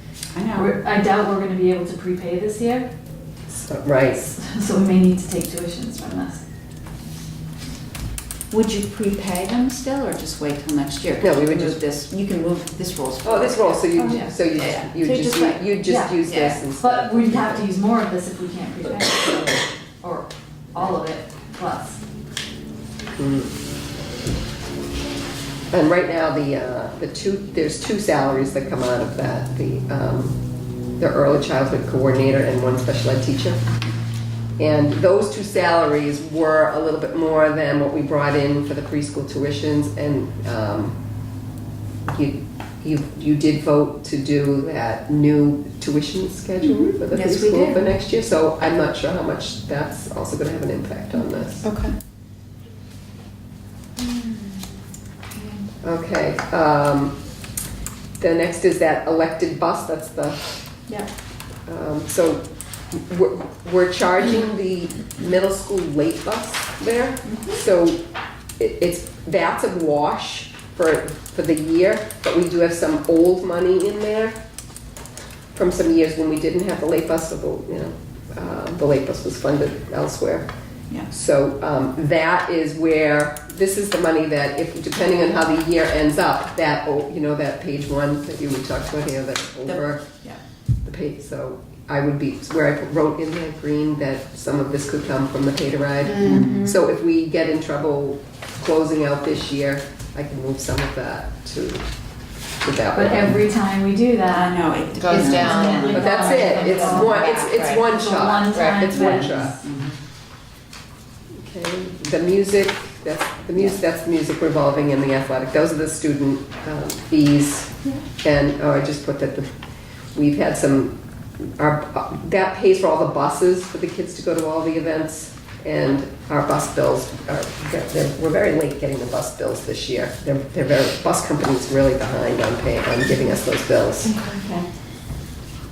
I know. we're- I doubt we're gonna be able to prepay this year, right, so we may need to take tuitions from this. Would you prepay them still or just wait till next year? No, we Move would just- This, you can move this rolls oh, forward. this roll, so you, Oh, ju- yeah. so you, Yeah. you So you just, just like- you just yeah, use yeah. this instead. But we'd have to use more of this if we can't prepay, it, or all of it plus. And right now, the, uh, the two, there's two salaries that come out of that, the, um, the early childhood coordinator and one special ed teacher. And those two salaries were a little bit more than what we brought in for the preschool tuitions, and, um, you, you, you did vote to do that new tuition schedule for Mm-hmm. the Yes, we preschool did. for next year, so I'm not sure how much that's also gonna have an impact on this. Okay. Okay, um, the next is that elected bus, that's the, Yeah. um, so we're, we're charging the middle school late bus there. So it, it's, that's a wash for, for the year, but we do have some old money in there from some years when we didn't have the late bus, so, the, you know, uh, the late bus was funded elsewhere. Yeah. So um, that is where, this is the money that if, depending on how the year ends up, that, o- you know, that page one that you would talk about here, that's over yeah. the page, so I would be, where I wrote in there green that some of this could come from the Mm-hmm. pay-to-ride. So if we get in trouble closing out this year, I can move some of that to, to that one. But every time we do I that, know, it Goes it's- down. But that's it, it's one, it's, it's Right. one it's a shot. one-time It's one fix. shot. Okay, the music, that's, the music, that's the music revolving in the athletic, those are the student um, fees. And, oh, I just put that, the we've had some, our, that pays for all the buses for the kids to go to all the events. And our bus bills are, they're- we're very late getting the bus bills this year. They're, they're very, bus company's really behind on paying, on giving us those bills.